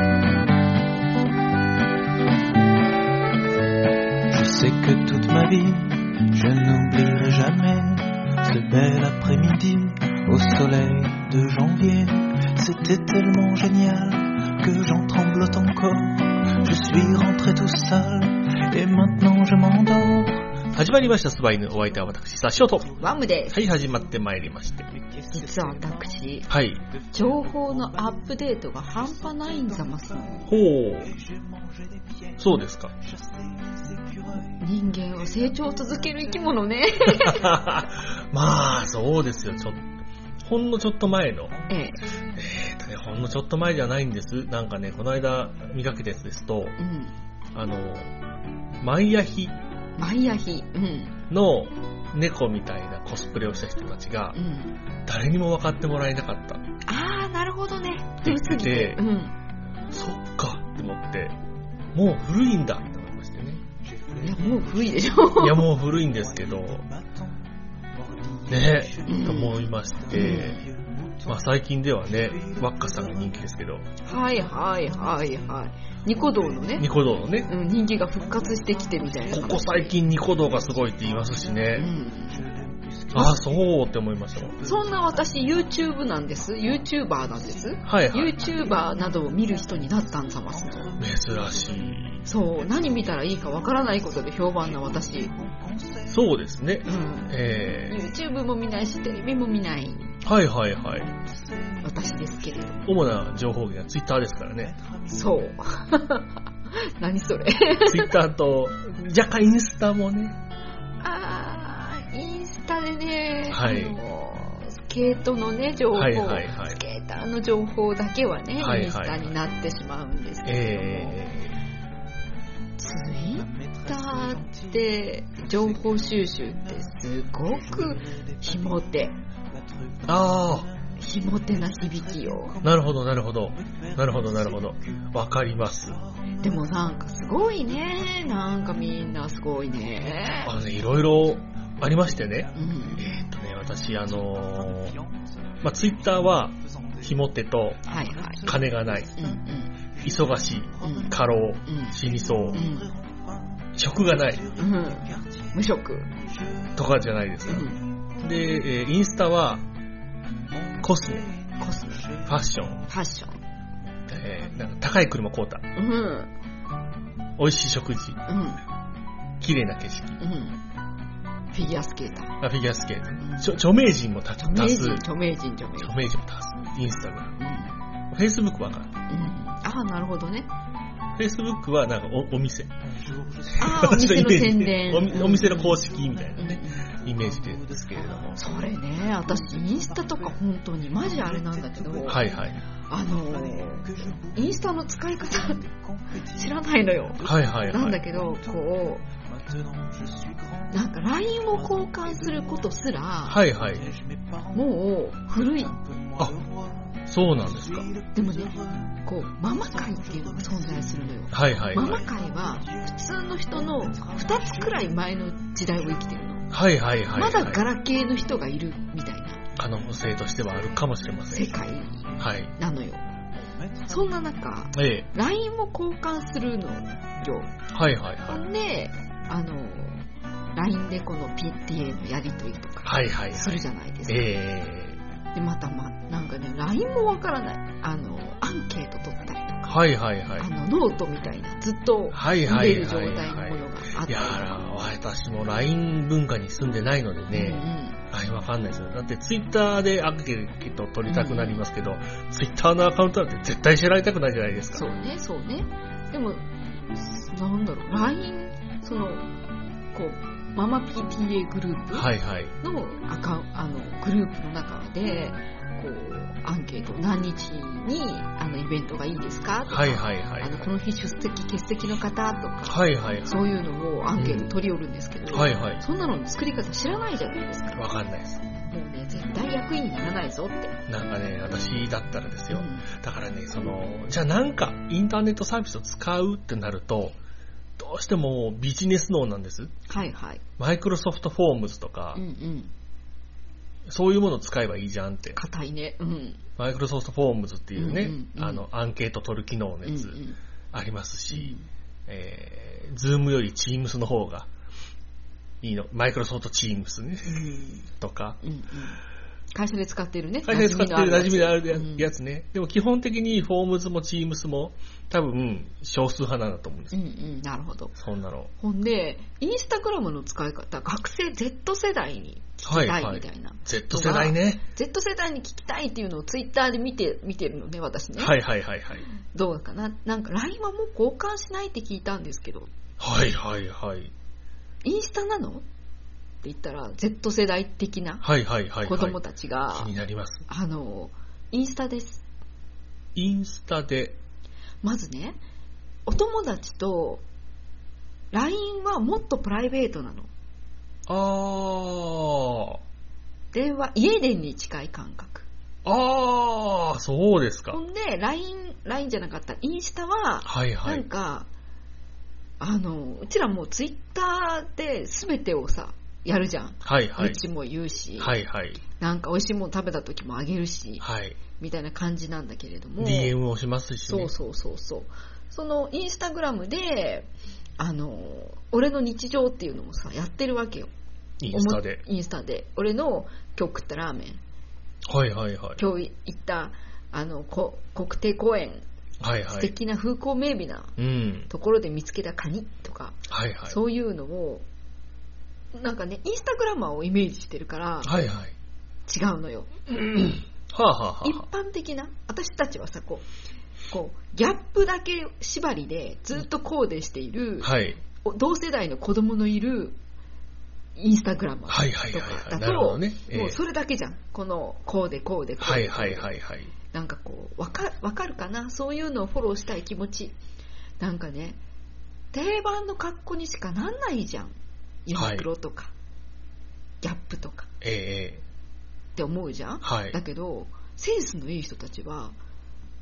Je sais que toute ma vie, je n'oublierai jamais ce bel après-midi au soleil de janvier. C'était tellement génial que j'en tremblote encore. Je suis rentré tout seul et maintenant je m'endors. 始まりました、スバイヌ。お相手は私、サッショウと。はワムです。い、始まってまいりまして。実は私、はい。情報のアップデートが半端ないんざますの。ほう。そうですか。 人間は成長を続ける生き物ね。まあ、そうですよ。ちょほんのちょっと前の。ええ。えーとね、ほんのちょっと前じゃないんです。なんかね、この間見かけたやつですと、うん。あの、マイアヒ毎日、うん。の猫みたいなコスプレをした人たちがう、ん。誰にも分かってもらえなかった。あー、なるほどね。古すぎて。でうん。そっかって思って、もう古いんだって思いましてね。いや、もう古いでしょ。いや、もう古いんですけど、ね、と思いまして、まあ最近ではね、ワッカさんが人気ですけど、はいはいはいはい。ニコ動のねニ、コ動のね、うん、人気が復活してきてみたいなこ話。こ最近ニコ動がすごいって言いますしうね、ん。ああ、そうって思いましたもん。そんな私 YouTube なんです。YouTuber なんです。はいはい。 YouTuber などを見る人になったんざますの。珍しい。そう、何見たらいいかわからないことで評判な私。そうですねう。ん。え YouTube も見ないし、テレビも見ないー、はいはいはい。私ですけれど。主な情報源は Twitter ですから ね。そう。 何それ。 Twitter と、若干インスタもね。あー、インスタでね、はいあのスケートのね、情報、はいはいはいスケーターの情報だけはね、はいはいはいインスタになってしまうんですけれども、えツイッターって、情報収集ってすごくひもて、ー、ああ、ひもてな響きよ。なるほど、なるほど。なるほど、なるほど。わかります。でもなんかすごいね。なんかみんなすごいあね。のね、いろいろありましてね。うんえ。ーっとね、私、あのーまあ、ツイッターは、ひもてと、はいはい。金がない、うんうん忙しい、うん過労、うん死にそうう、ん食がない、うん。無職。とかじゃないですうか。ん。で、えーインスタは、コスメ、コスメ。フファッション、ァッション。えーなんか高い車買うた、うん。美味しい食事、うん。綺麗な景色、うん。フィギュアスケーター。あフィギュアスケート、ちょ著名人も多数、著名人、著名人、著名人著。名人も多数、インスタグラム、うん。うん。フェイスブックわかんない。ああ、なるほどね。フェイスブックはなんかおお店。ああ、お店の宣伝。おみお店の公式みたいうんなうんね、イメージですけれども。それね、私、インスタとか本当に、マジあれなんだけど、はいはい。あのー、インスタの使い方知らないのよ。はいはいはい。なんだけど、こう、なんか LINE を交換することすら、はいはい。もう古い。あ、そうなんですか。でもね、こう、ママ会っていうのが存在するのよ。はいはいマはマい。会は普通の人の2つくらい前の時代を生きてるの。はいはいはい。まだガラケーの人がいるみたいな可能性としてはあるかもしれませ世ん。界はい。なのよ。そんな中、ええ。 LINE を交換するのよ。はいはいほはい。んで、あの、LINE でこの PTA のやりとりとかはいはい。するじゃないですか。えで、またま、なんかね、LINE もわからない。あの、アンケート取ったりとえ。か、はいはいはいあ。の、ノートみたいな、ずっとはいは見れいる状はい態のはものい。があっいたりやとか。ー、私も LINE 文化に住んでないのでね、LINE わかんないですよ。だってツイッターでアンケート取りたくなりますけど、ツイッターのアカウントなんて絶対知られたくないじゃないですか。そうね、そうね。でも、なんだろう、LINE、その、こう、ママ PTA グループはいはい。のアカウンあのグループの中で、こう、アンケート、何日に、あの、イベントがいいですかとか、はいはいはいあ。の、この日出席、欠席の方とか、はいはいはそういうのをアンケート取り寄るんですけど、い。はいはい。そんなのの作り方知らないじゃないですか。わかんないです。もうね、絶対役員にならないぞって。なんかね、私だったらですうよ。んだからね、その、じゃあなんかインターネットサービスを使うってなると、どうしてもビジネス脳なんです。はいはい。マイクロソフトフォームズとか、うんうん。そういうものを使えばいいじゃんって。硬いね。うん。マイクロソフトフォームズっていうね、うんうんうんあの、アンケート取る機能のうんうやつん。ありますし、えー、ズームより Teams の方がいいの。マイクロソフト Teams ね、とか。うんうん。会社で使ってるね。会社で使ってる馴染みのあるやうんやつね。でも基本的にフォームズも Teams も多分少数派なんだと思うんですうんうん、なるほど。そんなの。ほんで、インスタグラムの使い方、学生 Z 世代に聞はきいたいはみいた。いな。 Z 世代ね。 Z 世代に聞きたいっていうのをツイッターで見て、見てるのね、私ね。はいはいはいはい。どうかな。なんか LINE はもう交換しないって聞いたんですけど、はいはいはい。インスタなのって言ったら、Z 世代的なはいはいはい、はい。子供たちが、気になります。あの、インスタです。インスタで、まずね、お友達と、LINE はもっとプライベートなの。あー、電話、家電に近い感覚。あー、そうですかほ。んで、LINE、LINE じゃなかった、インスタは、はいはなんい。か、あの、うちらもうツイッターで全てをさ、やるじゃん。はいはうい。ちも言うし、はいはい。なんか美味しいもの食べた時もあげるし、はい。みたいな感じなんだけれども、 DM をしますしそね。うそうそうそう。そのインスタグラムで、あの、俺の日常っていうのもさ、やってるわけよ。インスタで。おもインスタで。俺の今日食ったラーメン、はいはいはい。今日行った、あの、こ国定公園、はい素はい。敵な風光明媚なうん。ところで見つけたカニとか、はいはい。そういうのを、なんかね、インスタグラマーをイメージしてるから、はいはい。違うのよ。はあ、はあは一あは般的な、私たちはさ、こう、こう、ギャップだけ縛りでずっとコーデしている、あ、はい。お同世代の子供のいるインスタグラマはいーはいとはいかはだい。なるほどと、ね。ええもうそれだけじゃん。この、こうでこうでこうはでいはいはいはい。なんかこう、わか、わかるかなそういうのをフォローしたい気持ち。なんかね、定番の格好にしかなんないじゃん。ユニクロとか、ギャップとかええええって思うじゃん。はいだ。けど、センスのいい人たちは、